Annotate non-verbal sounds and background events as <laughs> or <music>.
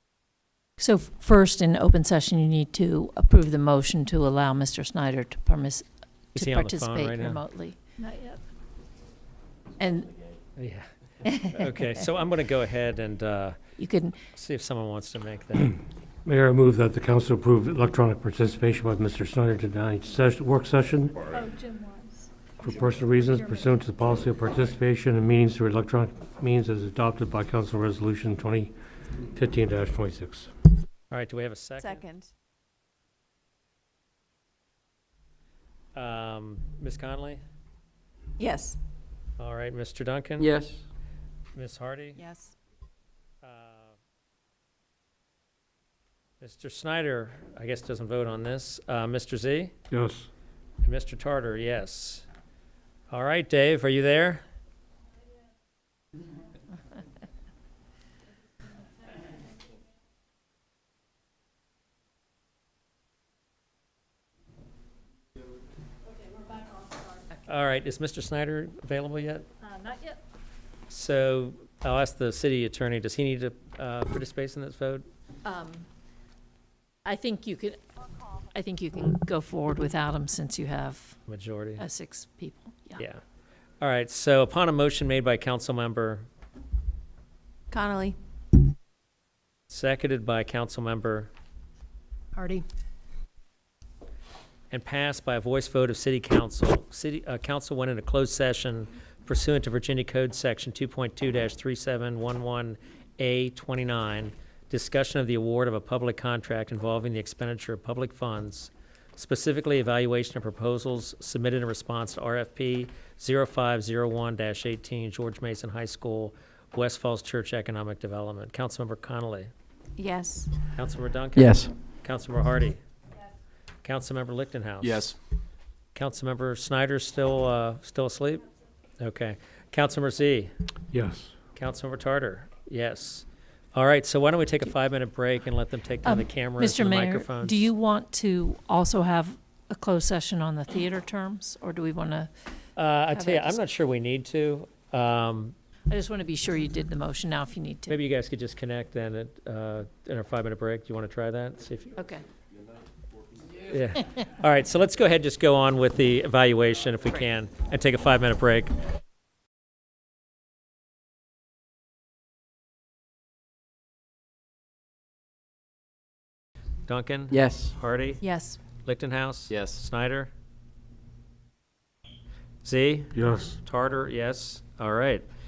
So f- first, in open session, you need to approve the motion to allow Mr. Snyder to permis, Is to he on the phone right participate now? remotely. And <laughs> Yeah. Okay, so I'm going to go ahead and uh, you can, see if someone wants to make that. Mayor, I move that the council approve electronic participation by Mr. Snyder to tonight's session, work session Oh, Jim was. for personal reasons pursuant to the policy of participation in meetings through electronic means as adopted by Council Resolution 2015-26. All right, do we have a second? Um, Ms. Conley? Yes. All right, Mr. Duncan? Yes. Ms. Hardy? Yes. Uh, Mr. Snyder, I guess, doesn't vote on this. Uh, Mr. Z? Yes. And Mr. Tartar, yes. All right, Dave, are you there? All right, is Mr. Snyder available yet? Uh, Not yet. So I'll ask the city attorney, does he need to uh, participate in this vote? um, I think you could, I think you can go forward without him since you have Majority? uh, six people. Yeah. Yeah. All right, so upon a motion made by council member, Connolly. seconded by council member, Hardy. and passed by a voice vote of city council, city, uh, council went into closed session pursuant to Virginia Code Section two point two three seven one one A twenty-nine, discussion of the award of a public contract involving the expenditure of public funds, specifically evaluation of proposals submitted in response to RFP 501 eighteen, George Mason High School, West Falls Church Economic Development. Councilmember Connolly. Yes. Councilmember Duncan? Yes. Councilmember Hardy? Councilmember Lichtenhouse? Yes. Councilmember Snyder still, uh, still asleep? Okay. Councilmember Z? Yes. Councilmember Tartar? Yes. All right, so why don't we take a five-minute break and let them take down Um, the cameras Mr. and the Mayor, microphones? do you want to also have a closed session on the theater terms? Or do we want to, Uh, I have tell a you, I'm dis- not sure we need to. Um, I just want to be sure you did the motion now if you need to. maybe you guys could just connect then at, uh, in our five-minute break. Do you want to try that? See if you, Okay. yeah. All right, so let's go ahead, and just go on with the evaluation if we Great. can, and take a five-minute break. Duncan? Yes. Hardy? Yes. Lichtenhouse? Yes. Snyder? Z? Yes. Tartar, yes. All right.